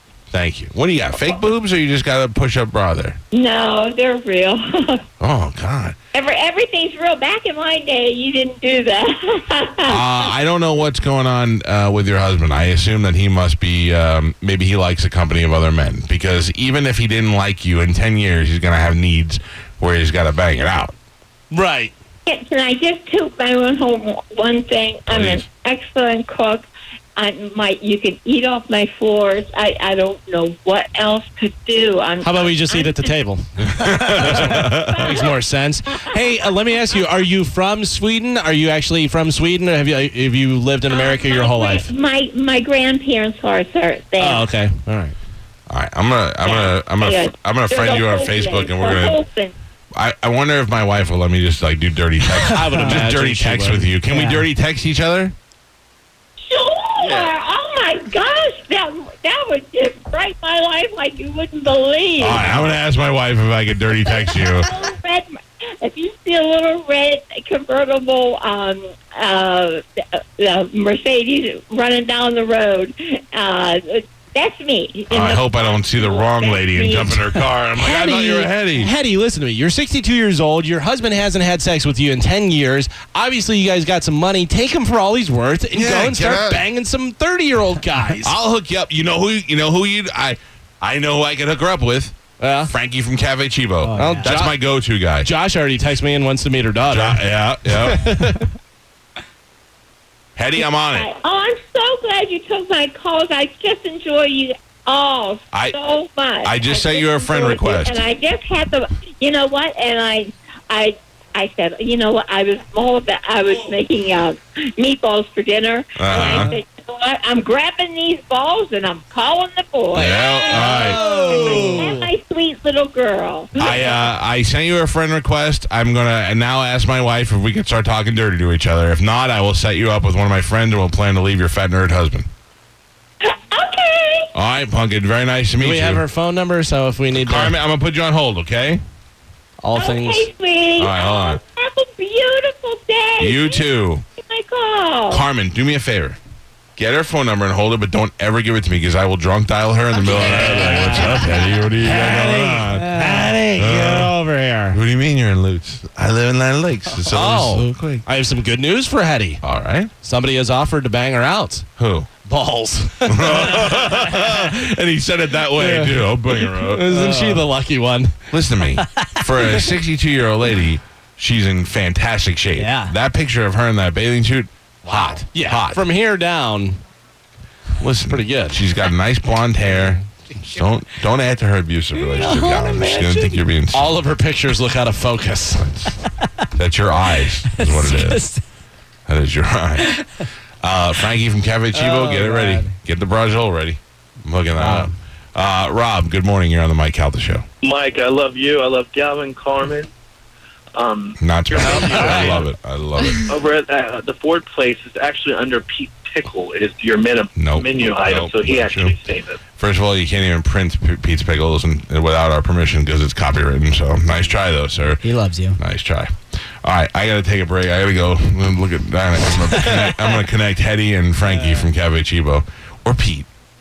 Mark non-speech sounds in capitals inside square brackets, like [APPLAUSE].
Thank you. What do you got? Fake boobs, or you just got a push-up bra there? No, they're real. [LAUGHS] Oh God. Every, everything's real. Back in my day, you didn't do Uh, that. [LAUGHS] I don't know what's going on uh, with your husband. I assume that he must be. Um, maybe he likes the company of other men because even if he didn't like you in ten years, he's gonna have needs where he's got to bang it out. Right. Can I just toot my own home one thing? I'm an Please. excellent cook, I might you can eat off my floors. I, I don't know what else to do. I'm, How about we just eat at the table? that makes more sense. Hey, uh, let me ask you: Are you from Sweden? Are you actually from Sweden, or have you have you lived in America your My whole gra- life? My my grandparents' hearts are there. Oh, okay. All right. All right, I'm gonna, I'm gonna, I'm gonna, Yeah. I'm gonna There's friend a you on whole Facebook, thing, and we're a gonna. whole thing. I, I wonder if my wife will let me just like do [LAUGHS] dirty text. I would imagine just dirty she text would. with you. Can Yeah. we dirty text each other? Sure. Oh my gosh, that that would just brighten my life like you wouldn't believe. All right, I'm gonna ask my wife if I could dirty text you. Little red, if you see a little red convertible um, uh, uh, Mercedes running down the road, uh, that's me. In I the- hope I don't see the wrong lady and jump in her car. I'm like, I thought you were heady. Hetty, listen to me. You're 62 years old. Your husband hasn't had sex with you in 10 years. Obviously, you guys got some money. Take him for all he's worth and Yeah, go and get out. start banging some 30 year [LAUGHS] old guys. I'll hook you up. You know who? You know who you? I, I know who I could hook her up with. Yeah. Frankie from Cafe Chivo. Oh, yeah. That's Jo- my go-to guy. Josh already texted me and wants to meet her daughter. Jo- yeah, yeah. [LAUGHS] Hetty, I'm on it. Oh, I'm so glad you took my calls. I just enjoy you all I- so much. I just sent you a friend enjoyed you, request. and I just had the. You know what? And I, I, I said, you know what? I was more that I was making uh, meatballs for dinner, and I Uh-huh. said, you know what? I'm grabbing these balls and I'm calling the boy. Yeah, all right. Oh. And my sweet little girl. I uh, I sent you a friend request. I'm gonna now ask my wife if we can start talking dirty to each other. If not, I will set you up with one of my friends, and we'll plan to leave your fat nerd husband. okay. All right, Punkin. Very nice to meet Do we you. have her phone number? So if we need to- Carmen, I'm gonna put you on hold. Okay. all things. Okay, sweetie. All right, hold on. Have a beautiful day. You too. Thank you for My call. Carmen, do me a favor. Get her phone number and hold it, but don't ever give it to me because I will drunk dial her in the middle of the night. Like, what's up, Eddie? What do you got going on? Hetty, get Uh, over here. What do you mean you're in Lutz? I live in Land Lakes. It's so, Oh. so quick. I have some good news for Hetty. All right. Somebody has offered to bang her out. Who? Balls. And he said it that way, Yeah. too. I'll bring her up. [LAUGHS] Isn't she the lucky one? Listen to me. For [LAUGHS] a 62 year old lady, she's in fantastic shape. Yeah. That picture of her in that bathing suit, hot. Yeah. Hot. From here down, Listen, pretty good. She's got nice blonde [LAUGHS] hair. Just don't don't add to her abusive relationship. Gavin. She's gonna think you're being. all of her pictures look out of focus. That's your eyes, is what it is. Just- That is your eyes. Uh, Frankie from Cafe Oh, Chivo, get it ready. Get the brajol ready. I'm looking that up. Uh, Rob, good morning. You're on the Mike Calta show. Mike, I love you. I love Calvin Carmen. Um, Not to You're welcome. I love it. I love it. over at uh, the Ford place, it's actually under Pete Pickle is your menu, Nope. menu item, Nope. so he Not actually true. saved it. First of all, you can't even print P- Pete's Pickles and, without our permission because it's copywritten. So nice try, though, sir. [LAUGHS] he loves you. Nice try. All right, I gotta take a break. I gotta go I'm gonna look at. I'm gonna connect, I'm gonna connect Hetty and Frankie from Cafe Chivo, or Pete,